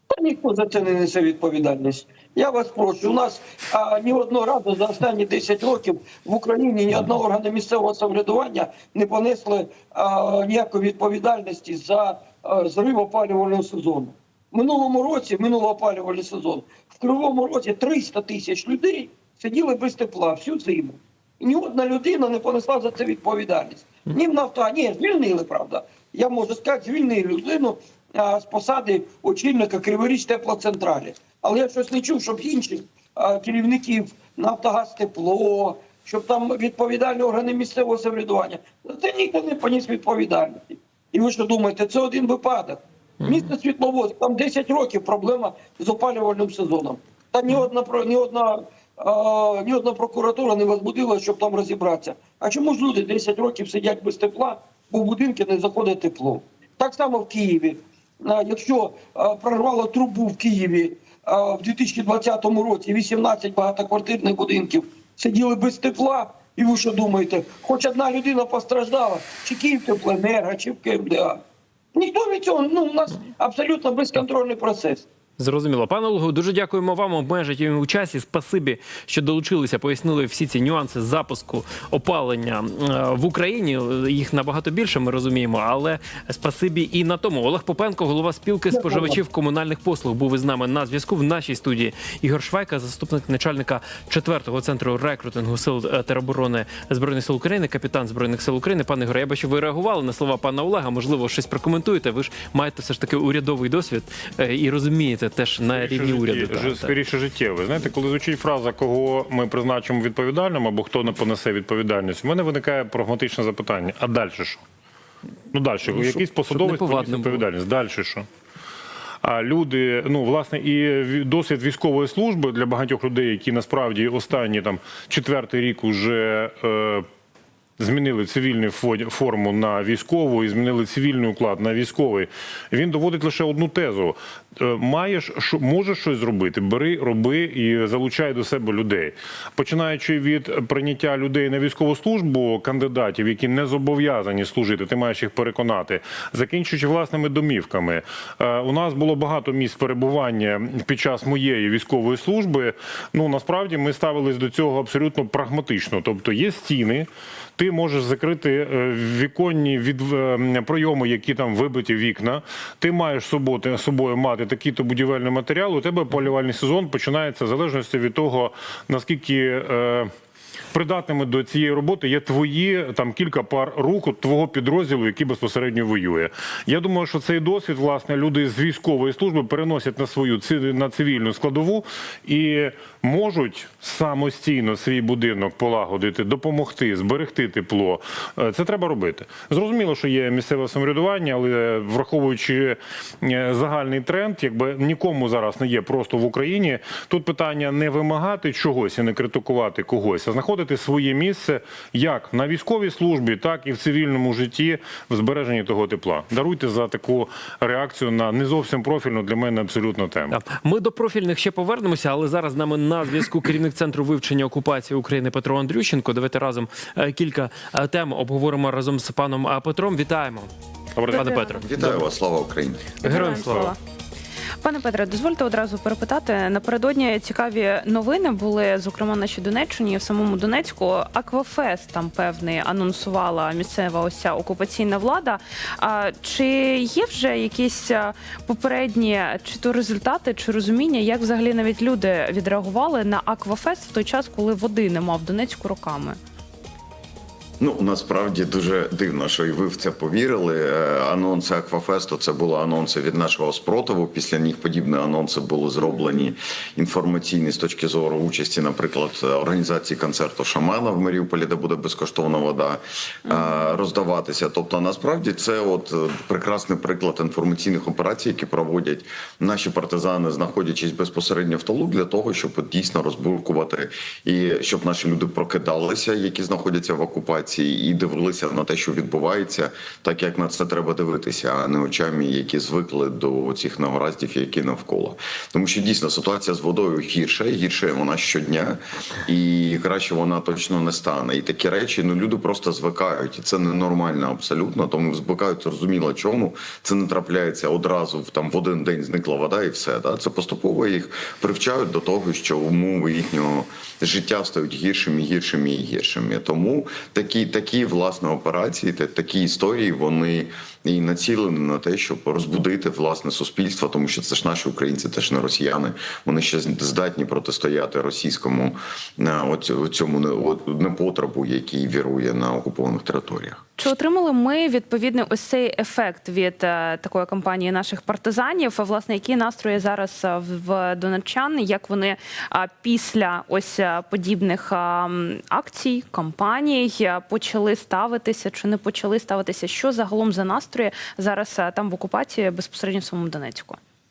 ніхто за це не несе відповідальність. Я вас прошу. У нас а, ні одного разу за останні 10 років в Україні ні одного органу місцевого самоврядування не понесли а, ніякої відповідальності за а, зрив опалювального сезону. Минулому році, минулого опалювальний сезон, в Кривому році 300 тисяч людей сиділи без тепла всю зиму. І ні одна людина не понесла за це відповідальність. Ні в нафта, ні, звільнили, правда. Я можу сказати, звільнили людину а, з посади очільника Криворіч теплоцентралі. Але я щось не чув, щоб інших керівників Нафтогаз тепло, щоб там відповідальні органи місцевого самоврядування. Це ніхто не поніс відповідальності. І ви що думаєте, це один випадок? Місто Світловодськ, там 10 років проблема з опалювальним сезоном. Та ні одна ні одна. а, Ні одна прокуратура не возбудила, щоб там розібратися. А чому ж люди 10 років сидять без тепла, бо в будинки не заходить тепло? Так само в Києві. Якщо прорвало трубу в Києві в 2020 році 18 багатоквартирних будинків сиділи без тепла, і ви що думаєте, хоч одна людина постраждала, чи Київтепленерго, чи в КМДА. Ніхто від цього, ну, у нас абсолютно безконтрольний процес. Зрозуміло. Пане Олегу, дуже дякуємо вам. Обмежить у часі. Спасибі, що долучилися, пояснили всі ці нюанси запуску опалення е, в Україні. Їх набагато більше, ми розуміємо. Але спасибі і на тому. Олег Попенко, голова спілки споживачів комунальних послуг, був із нами на зв'язку в нашій студії. Ігор Швайка, заступник начальника 4-го центру рекрутингу сил е, тероборони збройних сил України, капітан збройних сил України. Пане Ігоре, я бачу, ви реагували на слова пана Олега. Можливо, щось прокоментуєте. Ви ж маєте все ж таки урядовий досвід е, і розумієте теж на рівні уряду. так. скоріше життєве. Знаєте, коли звучить фраза, кого ми призначимо відповідальним або хто не понесе відповідальність, у мене виникає прагматичне запитання: а далі що? Ну далі, щоб- якийсь посадовець поніс відповідальність. Далі що? А люди, ну власне, і досвід військової служби для багатьох людей, які насправді останні там четвертий рік уже е, змінили цивільну форму на військову і змінили цивільний уклад на військовий. Він доводить лише одну тезу: маєш що можеш щось зробити, бери, роби і залучай до себе людей. Починаючи від прийняття людей на військову службу, кандидатів, які не зобов'язані служити, ти маєш їх переконати, закінчуючи власними домівками. Е, У нас було багато місць перебування під час моєї військової служби. Ну насправді ми ставились до цього абсолютно прагматично. Тобто є стіни. Ти можеш закрити е, віконні від е, пройоми, які там вибиті вікна. Ти маєш з собою мати такий-то будівельний матеріал. У тебе полювальний сезон починається в залежності від того, наскільки. Е, придатними до цієї роботи є твої там кілька пар рук твого підрозділу, який безпосередньо воює. Я думаю, що цей досвід власне люди з військової служби переносять на свою на цивільну складову і можуть самостійно свій будинок полагодити, допомогти, зберегти тепло. Е, Це треба робити. Зрозуміло, що є місцеве самоврядування, але враховуючи е, загальний тренд, якби нікому зараз не є просто в Україні. Тут питання не вимагати чогось і не критикувати когось, а знаходити своє місце як на військовій службі, так і в цивільному житті в збереженні того тепла. Даруйте за таку реакцію на не зовсім профільну для мене абсолютно тему. Ми до профільних ще повернемося, але зараз з нами на зв'язку керівник центру вивчення окупації України Петро Андрющенко. Давайте разом е, кілька е, тем обговоримо разом з паном е, Петром. Вітаємо, Добре, пане Петро. Вітаю вас, слава Україні! Героям слава. Пане Петре, дозвольте одразу перепитати. Напередодні цікаві новини були, зокрема, на Донеччині, в самому Донецьку. Аквафест там певний анонсувала місцева ось ця окупаційна влада. А чи є вже якісь попередні чи то результати, чи розуміння, як взагалі навіть люди відреагували на Аквафест в той час, коли води нема в Донецьку роками? Ну насправді дуже дивно, що і ви в це повірили. Е, Анонси Аквафесту це були анонси від нашого спротиву. Після них подібні анонси були зроблені інформаційні з точки зору участі, наприклад, організації концерту Шамана в Маріуполі, де буде безкоштовна вода е, роздаватися. Тобто, насправді це от е, прекрасний приклад інформаційних операцій, які проводять наші партизани, знаходячись безпосередньо в тилу, для того, щоб дійсно розбуркувати і щоб наші люди прокидалися, які знаходяться в окупації, і дивилися на те, що відбувається, так як на це треба дивитися, а не очами, які звикли до цих негараздів, які навколо. Тому що дійсно ситуація з водою гірша, гірше вона щодня, і краще вона точно не стане. І такі речі ну люди просто звикають, і це ненормально абсолютно. Тому звикають зрозуміло чому. Це не трапляється одразу в там в один день зникла вода, і все. Да? Це поступово їх привчають до того, що умови їхнього життя стають гіршими, гіршими і гіршими. Тому такі, такі власне операції, та- такі історії, вони і націлені на те, щоб розбудити власне суспільство, тому що це ж наші українці, теж не росіяни. Вони ще здатні протистояти російському на цьому непотребу, який вірує на окупованих територіях. Чи отримали ми відповідний ось цей ефект від е, такої кампанії наших партизанів? Власне, які настрої зараз е, в- донеччан? Як вони після ось е, подібних акцій, кампаній почали ставитися чи не почали ставитися? Що загалом за настрої зараз там в окупації безпосередньо в самому Донецьку?